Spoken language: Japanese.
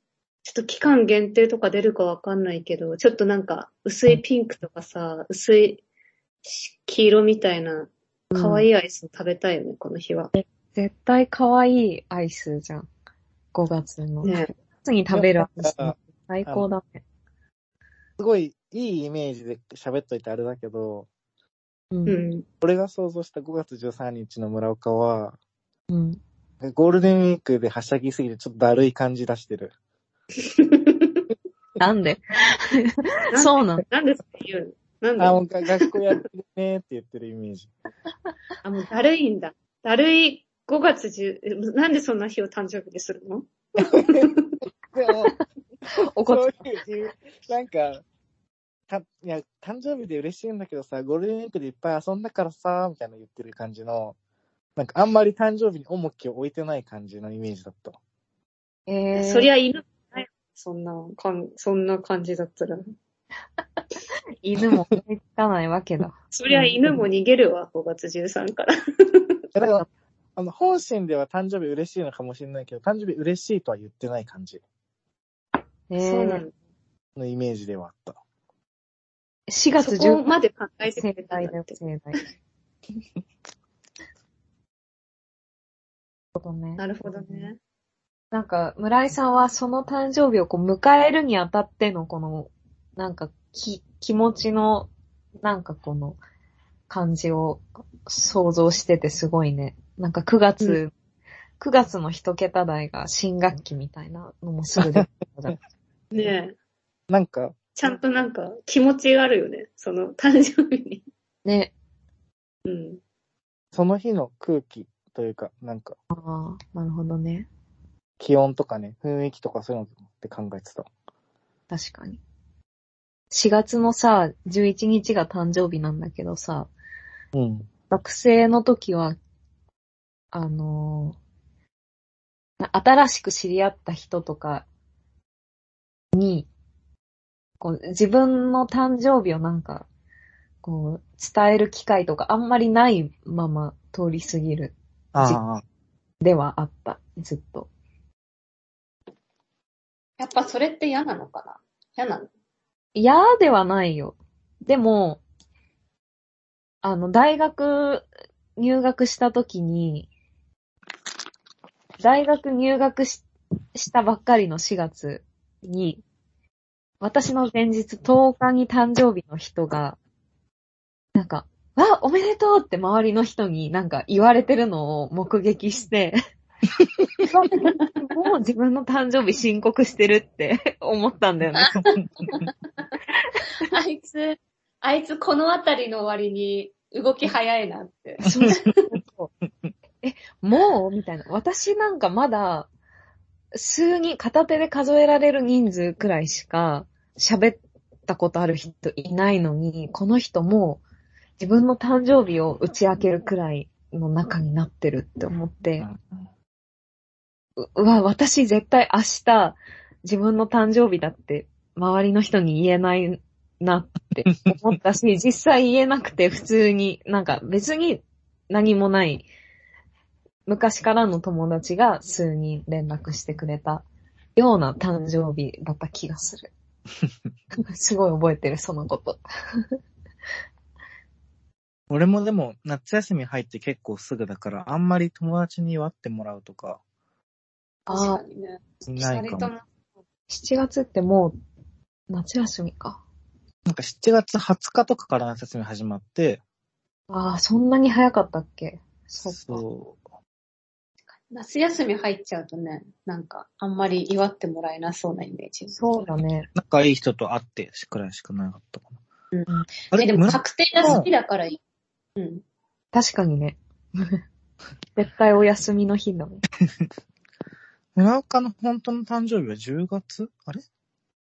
ちょっと期間限定とか出るかわかんないけど、ちょっとなんか、薄いピンクとかさ、薄いし黄色みたいな、可愛い。いアイスを食べたいよね、この日は。絶対可愛いアイスじゃん。5月の。ね5月に食べるアイスなんか最高だね。すごいいいイメージで喋っといてあれだけど、う。うんん。俺が想像した5月13日の村岡は、うん。ゴールデンウィークではしゃぎすぎてちょっとだるい感じ出してる。なんでそうなんだ。なんでそう言うのあ、なんもでうが学校やってるねって言ってるイメ ージ。あ、もうだるいんだ。だるい5月10、なんでそんな日を誕生日でするのでも、怒そっういう理由、なんか、た、いや、誕生日で嬉しいんだけどさ、ゴールデンウィークでいっぱい遊んだからさ、みたいな言ってる感じの、なんかあんまり誕生日に重きを置いてない感じのイメージだった。えー、そりゃ犬もないそんなかん、そんな感じだったら。犬も追いつかないわけだ。そりゃ犬も逃げるわ、5月13から。だから、あの、本心では誕生日嬉しいのかもしれないけど、誕生日嬉しいとは言ってない感じえそうなんだ。のイメージではあった。 4月そ10こ日まで考えてく盛れ たん大だだっよ、て。盛大。ことねなるほど。ね。なんか、村井さんはその誕生日をこう迎えるにあたってのこの、なんか、き、気持ちの、なんかこの、感じを想像しててすごいね。なんか9月、9月の一桁台が新学期みたいなのもすぐ できたじゃんねえ。なんか、ちゃんとなんか気持ちがあるよね。その誕生日に。ね。うん。その日の空気というか、なんか、ああ、なるほどね。気温とかね、雰囲気とかそういうのって考えてた。確かに。4月のさ、11日が誕生日なんだけどさ、うん。学生の時は、あのーな新しく知り合った人とかに、こう自分の誕生日をなんか、こう、伝える機会とかあんまりないまま通り過ぎるああ、ではあった、ずっと。やっぱそれって嫌なのかな嫌なの嫌ではないよ。でも、あの、大学入学した時に、大学入学ししたばっかりの4月に、私の前日10日に誕生日の人が、なんか、わ、おめでとうって周りの人になんか言われてるのを目撃して、もう自分の誕生日申告してるって思ったんだよね。 あいつ、あいつこのあたりの割に動き早いなって。そうそう。え、もうみたいな。私なんかまだ、数人、片手で数えられる人数くらいしか喋ったことある人いないのに、この人もう自分の誕生日を打ち明けるくらいの中になってるって思って、ううわ、私絶対明日自分の誕生日だって周りの人に言えないなって思った し、実際言えなくて普通に、なんか別に何もない、昔からの友達が数人連絡してくれたような誕生日だった気がす る。すごい覚えてる、そのこと。俺もでも、夏休み入って結構すぐだから、あんまり友達に祝ってもらうとか、ああ、にね。いないかも。 7月ってもう夏休みか。なんか7月20日とかから夏休み始まって、ああ、そんなに早かったっけそっか。そう。夏休み入っちゃうとね、なんか、あんまり祝ってもらえなそうなイメージ。そうだね。仲いい人と会ってしくらいしかなかったかな。んあえ、れででもも確定が好きだからいい。うん。確かにね。 絶対お休みの日だね。村岡の本当の誕生日は10月あれ